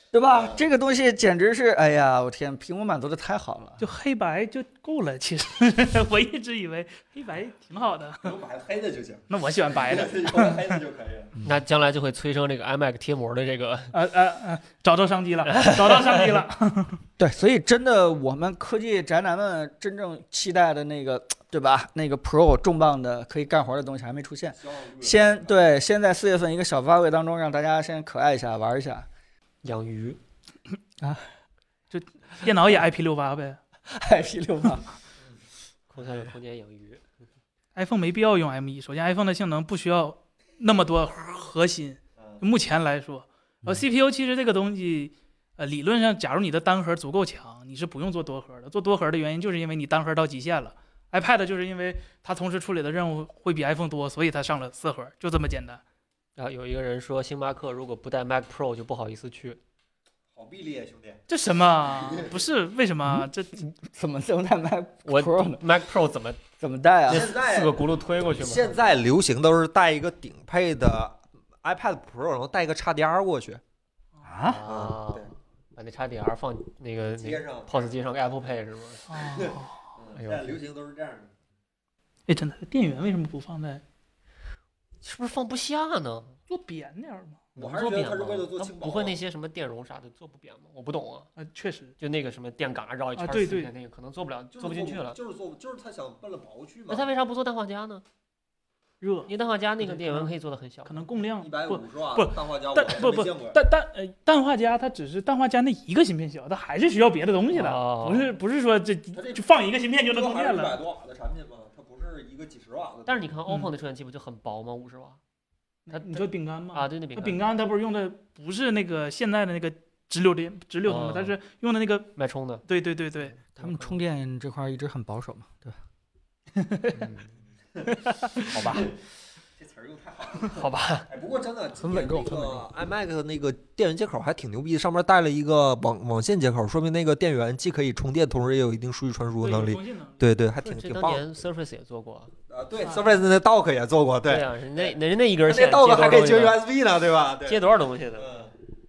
对吧嗯？这个东西简直是，哎呀，我天，苹果满足的太好了。就黑白就够了。其实 我一直以为黑白挺好的，有买黑的就行，那我喜欢白 的。有买黑的就可以了。那将来就会催生这个 iMac 贴膜的这个 呃呃呃，找到商机了，找到商机了。对，所以真的，我们科技宅男们真正期待的那个，对吧？那个 Pro 重磅的可以干活的东西还没出现。希望如果先对，先在四月份一个小发布会当中，让大家先可爱一下，玩一下。养鱼，电脑也 IP 六八呗 IP 六八，空间有空间养鱼， ，iPhone 没必要用 M 1首先，iPhone 的性能不需要那么多核心，嗯目前来说，然后 CPU 其实这个东西，呃，理论上，假如你的单核足够强，你是不用做多核的。做多核的原因就是因为你单核到极限了。iPad 就是因为它同时处理的任务会比 iPhone 多，所以它上了四核，就这么简单。然后有一个人说星巴克如果不带 Mac Pro 就不好意思去，好臂力啊，兄弟，这什么？不是为什么？啊这怎么怎么带 Mac 我 Pro 呢？ Mac Pro 怎么怎么带啊？现在四个轱辘推过去吗？哎现在流行都是带一个顶配的 iPad Pro，然后带一个叉 DR 过去，啊？啊对，把那插 DR 放那个那接个上。 POS 机上 Apple Pay 是吗？哦，嗯哎现呦在流行都是这样的。哎，真的，电源为什么不放在是不是放不下呢？做扁点儿吗？我能还是做觉得扁它是吗为了做它轻薄不会啊那些什么电容啥的做不扁吗？我不懂啊，啊，确实，就那个什么电杆绕一圈啊儿对四对片那个可能做不了，就是做不进去了。就是做不，就是他想奔了薄去嘛那。他为啥不做氮化镓呢？热，你氮化镓那个对电可源能可以做的很小，可能供量一百不。五十瓦不氮化镓，但我还不没不见过呀。但但呃，氮化镓它只是氮化镓那一个芯片小，它还是需要别的东西的，哦不是不是说这它这就放一个芯片就能多通还是一电百了。多瓦的产品嘛，它不是一个几十瓦的。但是你看嗯 OPPO 的充电器不就很薄吗？五十瓦它你说饼干吗？啊，对，那饼那干饼干它不是用的不是那个现在的那个直流电直流通哦的，它是用的那个脉冲的，对对对对，他们充电这块儿一直很保守嘛，对吧？嗯好吧，这词儿用太好了。好吧，哎，不过真的，今很稳年重那很个 iMac 的那个电源接口还挺牛逼，上面带了一个网网线接口，说明那个电源既可以充电，同时也有一定数据传输对能有力。通信能力。对对，还挺这挺当棒的。年 Surface 也做过啊，啊，对啊，Surface 那 dock 也做过，对，啊，人家人家一那根线接多 dock 少还可以东西接的？ USB 呢，对吧？接对，多少东西的？嗯，